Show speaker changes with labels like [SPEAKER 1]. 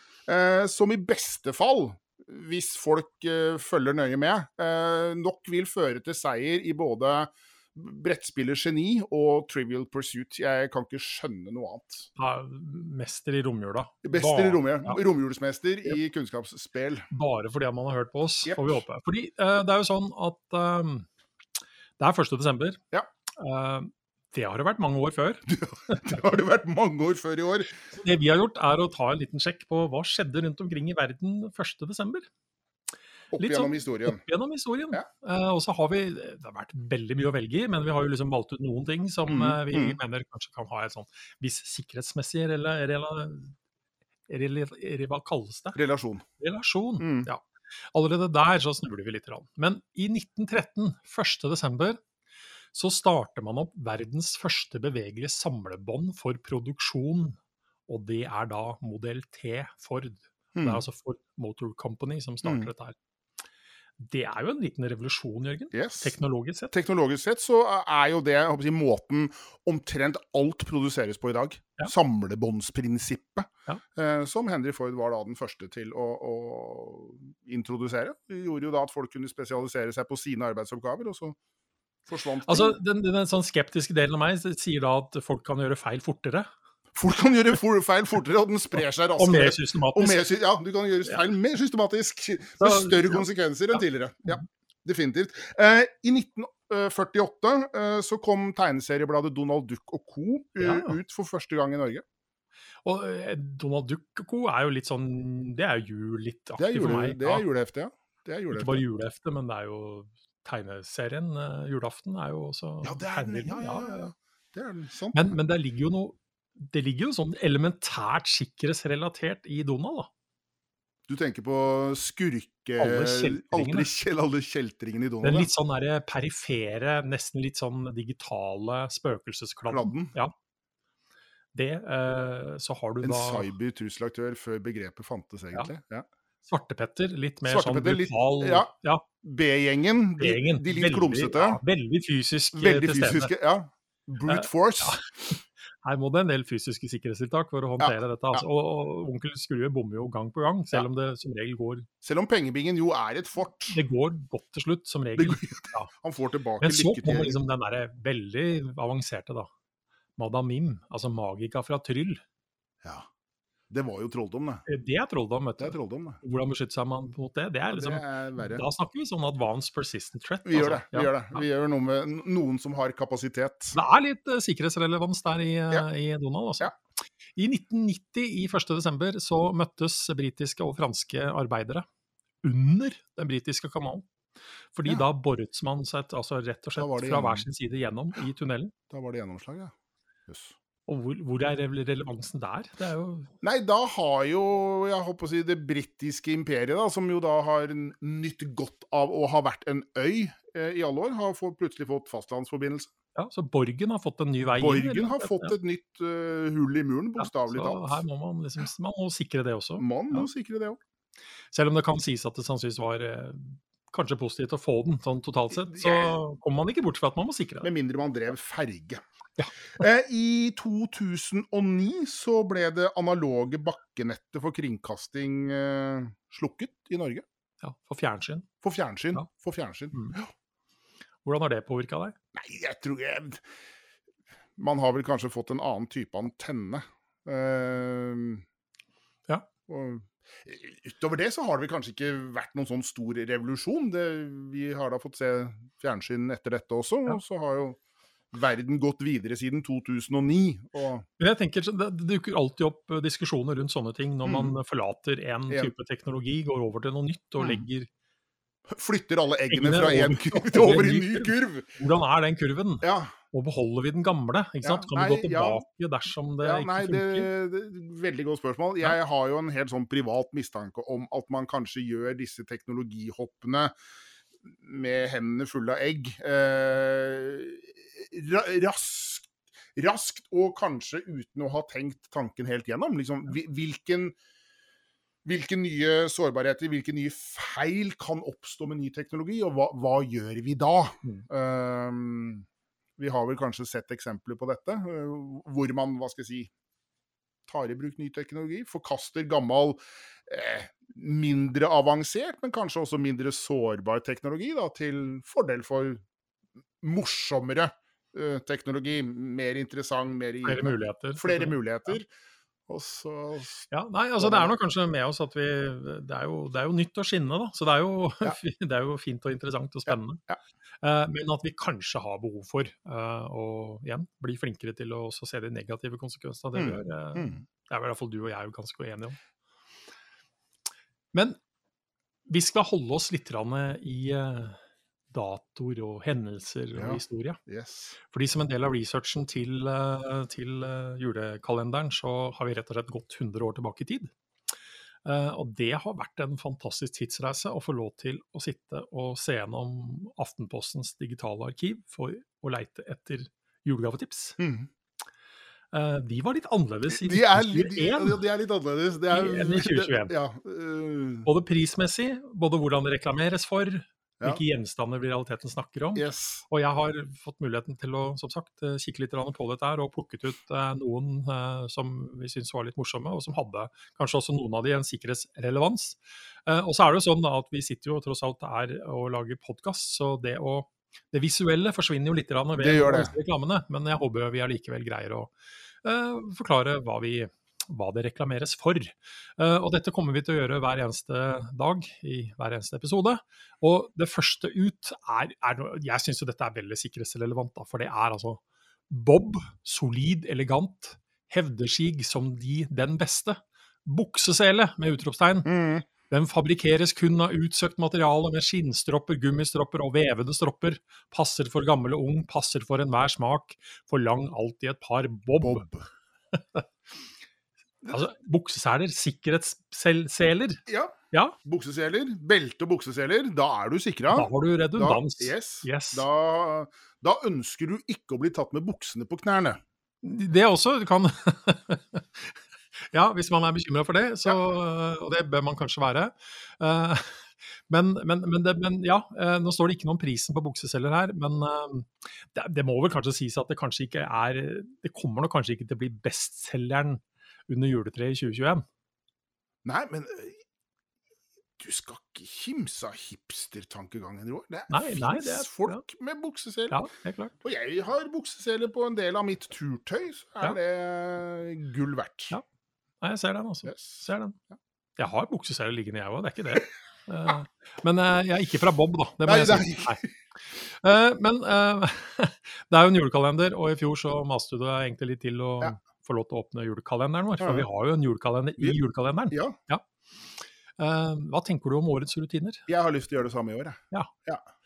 [SPEAKER 1] eh, som i beste fall, hvis folk eh, følger nøye med, eh, nok vil føre til seier i både brettspillet Geni og Trivial Pursuit. Jeg kan ikke skjønne noe annet.
[SPEAKER 2] eh, mester i romjula.
[SPEAKER 1] Bester i
[SPEAKER 2] Bare-
[SPEAKER 1] romjul,
[SPEAKER 2] ja.
[SPEAKER 1] romjulsmester i kunnskapsspill.
[SPEAKER 2] Bare fordi man har hørt på oss,
[SPEAKER 1] Jepp.
[SPEAKER 2] får vi håpe. Fordi eh, det er jo sånn at eh, det er 1. desember.
[SPEAKER 1] Ja.
[SPEAKER 2] Eh, det har det vært mange år før.
[SPEAKER 1] Det har det vært mange år før i år.
[SPEAKER 2] Det vi har gjort, er å ta en liten sjekk på hva skjedde rundt omkring i verden 1. desember.
[SPEAKER 1] Opp
[SPEAKER 2] Litt sånn-
[SPEAKER 1] gjennom historien.
[SPEAKER 2] Opp gjennom historien.
[SPEAKER 1] Ja.
[SPEAKER 2] Eh, og så har vi Det har vært veldig mye å velge i, men vi har jo liksom valgt ut noen ting som
[SPEAKER 1] Mhm,
[SPEAKER 2] eh, vi
[SPEAKER 1] mhm.
[SPEAKER 2] mener kanskje kan ha et sånn viss sikkerhetsmessig eller, Hva kalles det?
[SPEAKER 1] Relasjon.
[SPEAKER 2] Relasjon.
[SPEAKER 1] Mm.
[SPEAKER 2] Ja. Allerede der så snubler vi litt. grann. Men i 1913, 1. desember, så starter man opp verdens første bevegelige samlebånd for produksjon. Og det er da modell T Ford. Det er
[SPEAKER 1] Mm.
[SPEAKER 2] altså Ford Motor Company som starter
[SPEAKER 1] Mm.
[SPEAKER 2] dette her. Det er jo en liten revolusjon, Jørgen.
[SPEAKER 1] Yes.
[SPEAKER 2] Teknologisk sett.
[SPEAKER 1] Teknologisk sett så er jo det jeg håper å si, måten omtrent alt produseres på i dag.
[SPEAKER 2] Ja.
[SPEAKER 1] Samlebåndsprinsippet.
[SPEAKER 2] Ja.
[SPEAKER 1] Eh, som Henry Ford var da den første til å, å introdusere. Det gjorde jo da at folk kunne spesialisere seg på sine arbeidsoppgaver, og så forsvant ting.
[SPEAKER 2] Altså, den, den sånn skeptiske delen av meg sier da at folk kan gjøre feil fortere
[SPEAKER 1] Folk kan gjøre for, feil fortere, og den sprer seg
[SPEAKER 2] og mer
[SPEAKER 1] raskere. altså, Og
[SPEAKER 2] systematisk.
[SPEAKER 1] mer, sy- ja, du kan gjøre
[SPEAKER 2] Ja.
[SPEAKER 1] feil mer systematisk, med
[SPEAKER 2] Så-
[SPEAKER 1] større
[SPEAKER 2] ja.
[SPEAKER 1] konsekvenser
[SPEAKER 2] Ja.
[SPEAKER 1] enn tidligere. Ja, definitivt. Eh, I 1948 eh, så kom tegneseriebladet Donald Duck og co. eh,
[SPEAKER 2] Ja.
[SPEAKER 1] ut for første gang i Norge.
[SPEAKER 2] Og eh, Donald Duck og co. er jo litt sånn Det er jo
[SPEAKER 1] Det er,
[SPEAKER 2] julelitt-aktig for
[SPEAKER 1] jule,
[SPEAKER 2] meg.
[SPEAKER 1] det
[SPEAKER 2] Ja,
[SPEAKER 1] er julehefte, ja. Det er
[SPEAKER 2] Ikke
[SPEAKER 1] julehefte.
[SPEAKER 2] bare julehefte, men det er jo tegneserien. eh, julaften er jo også
[SPEAKER 1] Ja, det er den.
[SPEAKER 2] tegneserien.
[SPEAKER 1] Ja, ja, ja, ja. Det er den. Sant.
[SPEAKER 2] Men, men det ligger jo noe Det ligger jo sånn elementært sikkerhetsrelatert i Donald, da.
[SPEAKER 1] Du tenker på skurke...
[SPEAKER 2] Alle kjeltringene.
[SPEAKER 1] Alle, kjel, alle kjeltringene
[SPEAKER 2] Den
[SPEAKER 1] i Donald.
[SPEAKER 2] litt sånn derre perifere, nesten litt sånn digitale
[SPEAKER 1] ja.
[SPEAKER 2] spøkelseskladden.
[SPEAKER 1] Kladden.
[SPEAKER 2] Det, eh, så har du
[SPEAKER 1] En
[SPEAKER 2] da
[SPEAKER 1] cybertrusselaktør før begrepet fantes, egentlig. Ja.
[SPEAKER 2] Svartepetter, litt mer
[SPEAKER 1] Svartepetter,
[SPEAKER 2] sånn
[SPEAKER 1] litt-
[SPEAKER 2] brutal
[SPEAKER 1] ja, B-gjengen, de,
[SPEAKER 2] gjengen.
[SPEAKER 1] de litt
[SPEAKER 2] Veldig-
[SPEAKER 1] klumsete.
[SPEAKER 2] ja, Eh, veldig fysisk eh,
[SPEAKER 1] Veldig
[SPEAKER 2] til stede.
[SPEAKER 1] fysiske, ja. Brute force.
[SPEAKER 2] Her må det en del fysiske sikkerhetstiltak for å håndtere dette. Altså. Og, og onkel Skrue bommer jo gang på gang, selv
[SPEAKER 1] Ja.
[SPEAKER 2] om det som regel går
[SPEAKER 1] Selv om pengebingen jo er et fort.
[SPEAKER 2] Det går godt til slutt, som regel.
[SPEAKER 1] Han får tilbake
[SPEAKER 2] Men så
[SPEAKER 1] lykke til.
[SPEAKER 2] kommer liksom den derre veldig avanserte, da. Madame Mim, altså magika fra Tryll.
[SPEAKER 1] Ja. Det var jo trolldom, det.
[SPEAKER 2] Det er trolldom, vet
[SPEAKER 1] Det er
[SPEAKER 2] du.
[SPEAKER 1] trolldom, det.
[SPEAKER 2] Hvordan beskytter seg man mot det? Det er
[SPEAKER 1] Det
[SPEAKER 2] liksom,
[SPEAKER 1] er verre.
[SPEAKER 2] Da snakker vi sånn advanced persistent threat.
[SPEAKER 1] Vi gjør det.
[SPEAKER 2] altså.
[SPEAKER 1] Vi
[SPEAKER 2] Ja.
[SPEAKER 1] gjør det. Vi gjør noe med n- noen som har kapasitet.
[SPEAKER 2] Det er litt eh, sikkerhetsrelevans der i, eh,
[SPEAKER 1] Ja.
[SPEAKER 2] i Donald, altså.
[SPEAKER 1] Ja.
[SPEAKER 2] I 1990, i 1. desember, så møttes britiske og franske arbeidere under den britiske kanalen. Fordi
[SPEAKER 1] Ja.
[SPEAKER 2] da boret man seg et- altså rett og
[SPEAKER 1] Da var
[SPEAKER 2] slett
[SPEAKER 1] det
[SPEAKER 2] fra
[SPEAKER 1] gjennom.
[SPEAKER 2] hver sin side gjennom i tunnelen.
[SPEAKER 1] Da var det gjennomslag, ja. Jøss.
[SPEAKER 2] Og hvor, hvor er rele- relevansen der? Det er jo
[SPEAKER 1] Nei, da har jo jeg håper å si, det britiske imperiet, da, som jo da har n- nytt godt av å ha vært en øy eh, i alle år, har få- plutselig fått fastlandsforbindelse.
[SPEAKER 2] ja, Så Borgen har fått en ny vei inn, eller?
[SPEAKER 1] Borgen har fått
[SPEAKER 2] Ja.
[SPEAKER 1] et nytt eh, hull i muren,
[SPEAKER 2] Ja,
[SPEAKER 1] bokstavelig
[SPEAKER 2] Så her
[SPEAKER 1] talt.
[SPEAKER 2] må man liksom man må sikre det også.
[SPEAKER 1] Man må
[SPEAKER 2] Ja.
[SPEAKER 1] sikre det òg.
[SPEAKER 2] Selv om det kan sies at det sannsynligvis var eh, kanskje positivt å få den sånn totalt sett, så kommer man ikke bort fra at man må sikre det.
[SPEAKER 1] Med mindre man drev ferge.
[SPEAKER 2] Ja.
[SPEAKER 1] eh, I 2009 så ble det analoge bakkenettet for kringkasting eh, slukket i Norge.
[SPEAKER 2] Ja, for fjernsyn.
[SPEAKER 1] For fjernsyn.
[SPEAKER 2] Ja.
[SPEAKER 1] For fjernsyn.
[SPEAKER 2] Mm. Hvordan har det påvirka deg?
[SPEAKER 1] Nei, jeg tror jeg Man har vel kanskje fått en annen type antenne. Eh,
[SPEAKER 2] Ja.
[SPEAKER 1] Og, utover det så har det vel kanskje ikke vært noen sånn stor revolusjon. Det, vi har da fått se fjernsyn etter dette også,
[SPEAKER 2] Ja.
[SPEAKER 1] og så har jo verden gått videre siden 2009. Og
[SPEAKER 2] Men jeg tenker, så Det det dukker alltid opp eh, diskusjoner rundt sånne ting når man forlater en
[SPEAKER 1] Mm. Ja.
[SPEAKER 2] type teknologi, går over til noe nytt og
[SPEAKER 1] Mm.
[SPEAKER 2] legger
[SPEAKER 1] flytter alle eggene
[SPEAKER 2] Eggene
[SPEAKER 1] fra
[SPEAKER 2] over-
[SPEAKER 1] én kurv til over i en ny kurv!
[SPEAKER 2] Hvordan er den kurven?
[SPEAKER 1] Ja,
[SPEAKER 2] Og beholder vi den gamle? ikke
[SPEAKER 1] Ja,
[SPEAKER 2] sant? Kan du
[SPEAKER 1] nei,
[SPEAKER 2] gå tilbake dersom det
[SPEAKER 1] ja
[SPEAKER 2] ikke
[SPEAKER 1] nei, det,
[SPEAKER 2] funker?
[SPEAKER 1] det Veldig godt spørsmål. Jeg har jo en helt sånn privat mistanke om at man kanskje gjør disse teknologihoppene med hendene fulle av egg eh, ra raskt, raskt, og kanskje uten å ha tenkt tanken helt gjennom. Liksom, hvi- hvilken Hvilke nye sårbarheter, hvilke nye feil kan oppstå med ny teknologi, og hva, hva gjør vi da?
[SPEAKER 2] Mm.
[SPEAKER 1] Um, vi har vel kanskje sett eksempler på dette, eh, hvor man hva skal jeg si, tar i bruk ny teknologi, forkaster gammel, eh, mindre avansert, men kanskje også mindre sårbar teknologi, da, til fordel for morsommere eh, teknologi. Mer interessant, mer
[SPEAKER 2] Flere
[SPEAKER 1] givende.
[SPEAKER 2] muligheter.
[SPEAKER 1] Flere muligheter. Og så
[SPEAKER 2] Ja, nei, altså Det er nok kanskje med oss at vi Det er jo, det er jo nytt å skinne, da. Så det er, jo, det er jo fint og interessant og spennende.
[SPEAKER 1] Ja,
[SPEAKER 2] Eh, men at vi kanskje har behov for eh, å igjen bli flinkere til å også se de negative konsekvensene av det vi
[SPEAKER 1] Mm.
[SPEAKER 2] gjør. eh,
[SPEAKER 1] mm.
[SPEAKER 2] Det er vel i hvert fall du og jeg er jo ganske uenige om. Men vi skal holde oss litt grann i eh, datoer og hendelser og
[SPEAKER 1] Ja.
[SPEAKER 2] historie.
[SPEAKER 1] Yes.
[SPEAKER 2] Fordi som en del av researchen til, eh, til eh, julekalenderen, så har vi rett og slett gått 100 år tilbake i tid. Eh, og det har vært en fantastisk tidsreise å få lov til å sitte og se gjennom Aftenpostens digitale arkiv for å leite etter julegavetips.
[SPEAKER 1] Mm.
[SPEAKER 2] Eh, de var litt annerledes i
[SPEAKER 1] De, er litt,
[SPEAKER 2] 1921.
[SPEAKER 1] de, de er litt annerledes. Det er,
[SPEAKER 2] I- enn i 2021.
[SPEAKER 1] Ja, eh,
[SPEAKER 2] Både prismessig, både hvordan det reklameres for,
[SPEAKER 1] ja.
[SPEAKER 2] hvilke gjenstander vi i realiteten snakker om.
[SPEAKER 1] Yes.
[SPEAKER 2] Og jeg har fått muligheten til å som sagt, eh, kikke litt grann på dette her, og plukket ut eh, noen eh, som vi syntes var litt morsomme, og som hadde kanskje også noen av de en sikkerhetsrelevans. Eh, og så er det jo sånn da, at vi sitter jo tross alt her og lager podkast, så det å det visuelle forsvinner jo litt grann ved
[SPEAKER 1] Det gjør det.
[SPEAKER 2] disse reklamene, men jeg håper vi allikevel greier å eh, forklare hva, vi, hva det reklameres for. Eh, og dette kommer vi til å gjøre hver eneste dag i hver eneste episode. Og det første ut er, er noe- Jeg syns jo dette er veldig sikkerhetsrelevant, da, for det er altså Bob, solid, elegant, hevder sig som de den beste. Buksesele med utropstegn.
[SPEAKER 1] Mm.
[SPEAKER 2] Den fabrikkeres kun av utsøkt materiale med skinnstropper, gummistropper og vevede stropper. Passer for gammel og ung, passer for enhver smak. Forlang alltid et par bob.
[SPEAKER 1] Bob.
[SPEAKER 2] Altså, bukseseler, sikkerhetsseler.
[SPEAKER 1] Ja.
[SPEAKER 2] Ja.
[SPEAKER 1] Bukseseler. Belte og bukseseler. Da er du sikra.
[SPEAKER 2] Da har du redundans.
[SPEAKER 1] Da, yes.
[SPEAKER 2] Yes.
[SPEAKER 1] Da, da ønsker du ikke å bli tatt med buksene på knærne.
[SPEAKER 2] Det også kan Ja, hvis man er bekymra for det, så, og det bør man kanskje være. Eh, Men, men, men, det, men ja, eh, nå står det ikke noe om prisen på bukseselger her, men eh, det, det må vel kanskje sies at det kanskje ikke er Det kommer nok kanskje ikke til å bli bestselgeren under juletreet i 2021.
[SPEAKER 1] Nei, men øh, du skal ikke kimse av hipstertankegangen, Roar. Det
[SPEAKER 2] Nei, nei, det
[SPEAKER 1] fins
[SPEAKER 2] er-
[SPEAKER 1] folk med bukseseler.
[SPEAKER 2] Ja, det er klart.
[SPEAKER 1] Og jeg har bukseseler på en del av mitt turtøy, så er det eh, gull verdt.
[SPEAKER 2] Ja. Nei, jeg ser den, altså.
[SPEAKER 1] Yes.
[SPEAKER 2] Ser den. Jeg har buksesele liggende, jeg òg, det er ikke det. Eh, men eh, jeg er ikke fra Bob, da. Det må
[SPEAKER 1] Nei,
[SPEAKER 2] jeg si. Nei. Eh, men eh, det er jo en julekalender, og i fjor så maste du deg egentlig litt til å
[SPEAKER 1] Ja.
[SPEAKER 2] få lov til å åpne julekalenderen vår.
[SPEAKER 1] Ja,
[SPEAKER 2] For
[SPEAKER 1] ja.
[SPEAKER 2] vi har jo en julekalender i
[SPEAKER 1] Vi-
[SPEAKER 2] julekalenderen.
[SPEAKER 1] Ja,
[SPEAKER 2] Eh, hva tenker du om årets rutiner?
[SPEAKER 1] jeg har lyst til å gjøre det samme i år, jeg.